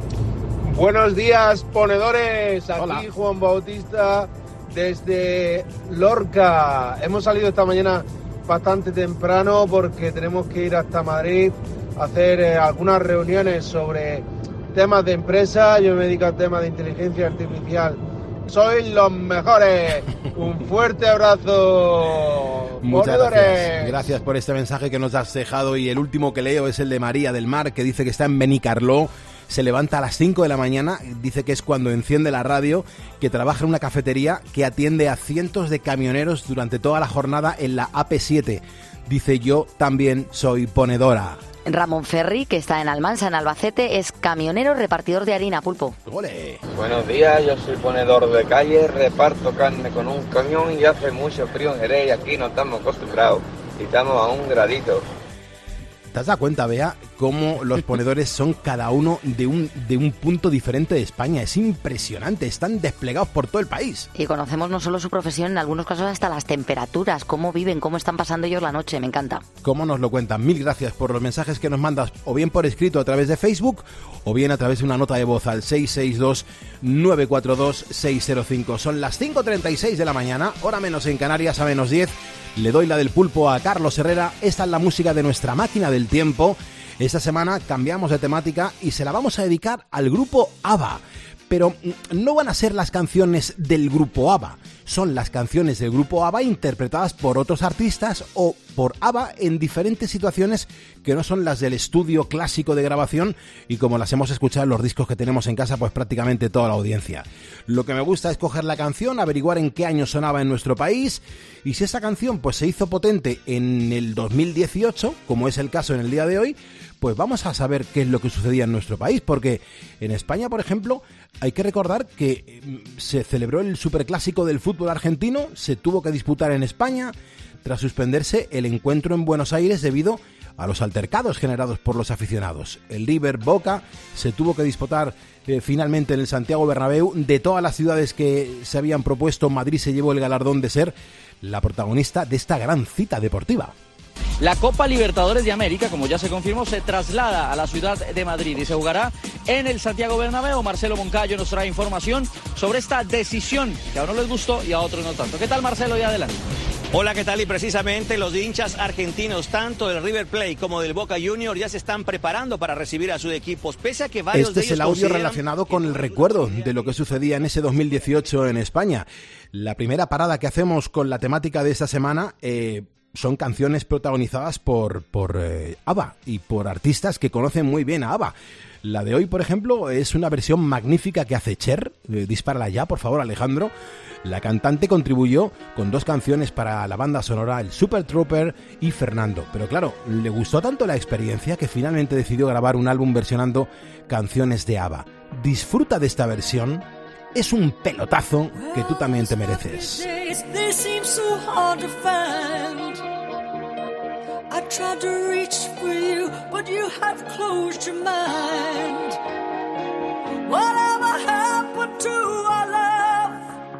Buenos días, ponedores. Aquí Juan Bautista desde Lorca. Hemos salido esta mañana bastante temprano porque tenemos que ir hasta Madrid a hacer eh, algunas reuniones sobre temas de empresa. Yo me dedico al tema de inteligencia artificial. Sois los mejores. Un fuerte abrazo. Muchas gracias. Gracias por este mensaje que nos has dejado y el último que leo es el de María del Mar que dice que está en Benicarló. Se levanta a las 5 de la mañana, dice que es cuando enciende la radio, que trabaja en una cafetería que atiende a cientos de camioneros durante toda la jornada en la AP7. Dice yo también soy ponedora. Ramón Ferri, que está en Almansa, en Albacete, es camionero repartidor de harina, pulpo. Buenos días, yo soy ponedor de calle, reparto carne con un camión y hace mucho frío en Jerez y aquí no estamos acostumbrados y estamos a un gradito. ¿Te has dado cuenta, Bea, cómo los ponedores son cada uno de un, de un punto diferente de España? Es impresionante, están desplegados por todo el país. Y conocemos no solo su profesión, en algunos casos hasta las temperaturas, cómo viven, cómo están pasando ellos la noche, me encanta. ¿Cómo nos lo cuentan? Mil gracias por los mensajes que nos mandas, o bien por escrito a través de Facebook, o bien a través de una nota de voz al 662-942-605. Son las 5.36 de la mañana, hora menos en Canarias, a menos 10. Le doy la del pulpo a Carlos Herrera. Esta es la música de nuestra máquina del tiempo. Esta semana cambiamos de temática y se la vamos a dedicar al grupo ABBA. Pero no van a ser las canciones del grupo ABBA, son las canciones del grupo ABBA interpretadas por otros artistas o por ABBA en diferentes situaciones que no son las del estudio clásico de grabación y como las hemos escuchado en los discos que tenemos en casa, pues prácticamente toda la audiencia. Lo que me gusta es coger la canción, averiguar en qué año sonaba en nuestro país y si esa canción pues se hizo potente en el 2018, como es el caso en el día de hoy, pues vamos a saber qué es lo que sucedía en nuestro país, porque en España, por ejemplo, hay que recordar que mm, se celebró el superclásico del fútbol argentino, se tuvo que disputar en España, tras suspenderse el encuentro en Buenos Aires debido a los altercados generados por los aficionados. El River Boca se tuvo que disputar eh, finalmente en el Santiago Bernabéu. De todas las ciudades que se habían propuesto, Madrid se llevó el galardón de ser la protagonista de esta gran cita deportiva. La Copa Libertadores de América, como ya se confirmó, se traslada a la ciudad de Madrid y se jugará en el Santiago Bernabéu. Marcelo Moncayo nos trae información sobre esta decisión que a uno les gustó y a otros no tanto. ¿Qué tal, Marcelo? Y adelante. Hola, ¿qué tal? Y precisamente los hinchas argentinos, tanto del River Plate como del Boca Junior, ya se están preparando para recibir a sus equipos, pese a que varios este de es el audio relacionado con el recuerdo de lo que sucedía en ese 2018 en España. La primera parada que hacemos con la temática de esta semana eh, son canciones protagonizadas por, por eh, ABBA y por artistas que conocen muy bien a ABBA. La de hoy, por ejemplo, es una versión magnífica que hace Cher. Eh, dispárala ya, por favor, Alejandro. La cantante contribuyó con dos canciones para la banda sonora, el Super Trooper y Fernando. Pero claro, le gustó tanto la experiencia que finalmente decidió grabar un álbum versionando canciones de ABBA. Disfruta de esta versión. Es un pelotazo que tú también te mereces. I tried to reach for you, but you have closed your mind. Whatever happened to our love?